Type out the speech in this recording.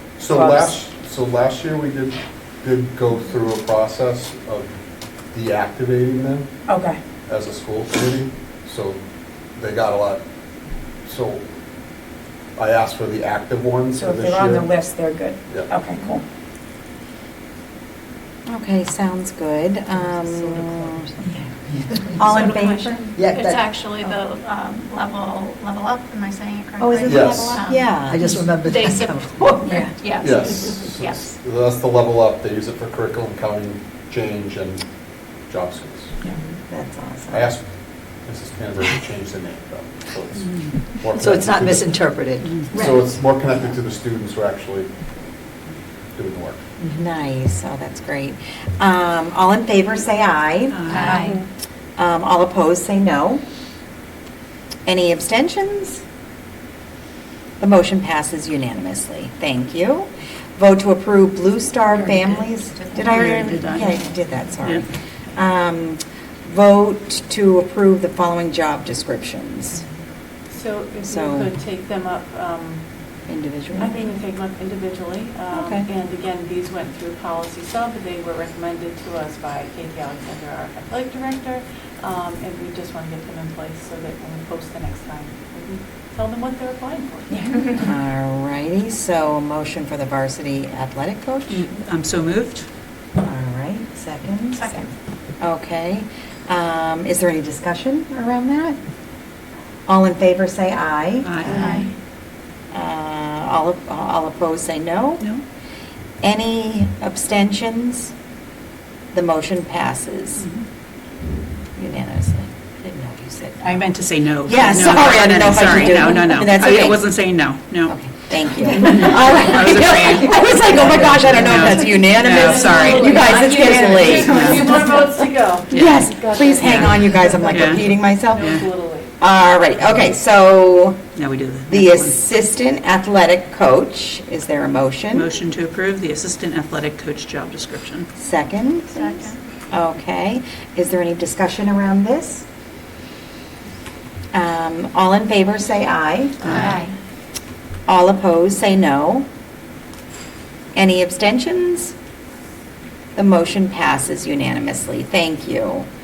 So clubs. last, so last year, we did, did go through a process of deactivating them Okay, as a school committee, so they got a lot. So I asked for the active ones so for if this year. they're on the list, they're good? Yeah. Okay, cool. Okay, sounds good. Um, All in Soda favor? question. Yeah, It's that- actually the um, level, level up, am I saying it correctly? Oh, is it the Yes. Level Up? Um, Yeah. I just remembered. They that. support, yes. Yes. Yes. So That's the level up, they use it for curriculum counting change and job skills. That's awesome. I asked Mrs. Canterbury to change the name, though, so it's more. Mm-hmm. So it's connected not to the- misinterpreted. So it's more connected to the students who are actually doing the work. Nice, oh, that's great. Um, All in favor, say aye. Aye. Um, All opposed, say no. Any abstentions? The motion passes unanimously. Thank you. Vote to approve Blue Star Already did. Families. Did I Already already? did that. Yeah, you did that, sorry. Yeah. Um, Vote to approve the following job descriptions. So if So- you could take them up, um, Individual? I think we take them up individually. um, Okay. And again, these went through policy sub, they were recommended to us by Katie Alexander, our athletic director, um, and we just want to get them in place so that when we post the next time, we can tell them what they're applying for. All righty, so a motion for the varsity athletic coach? I'm so moved. All right, second? Second. Okay. Um, Is there any discussion around that? All in favor, say aye. Aye. Uh, All op- all opposed, say no. No? Any abstentions? The motion passes unanimously. Didn't know you said. Mm-hmm. I meant to say no. Yeah, No, sorry, I didn't know if I should Sorry, do no, it. no, no. That's I- I okay. wasn't saying no, no. Okay, thank you. All right. I was afraid. I was like, oh my gosh, I don't know if No. that's unanimous. No, sorry. You guys, it's getting There's a few late. more votes to go. Yes, please hang on, you guys, I'm like Yeah. repeating No, myself. it's a little late. All right, okay, so Now we do the the next assistant athletic coach, is there a one. motion? Motion to approve the assistant athletic coach job description. Second? Second. Okay, is there any discussion around this? Um, All in favor, say aye. Aye. All opposed, say no. Any abstentions? The motion passes unanimously. Thank you.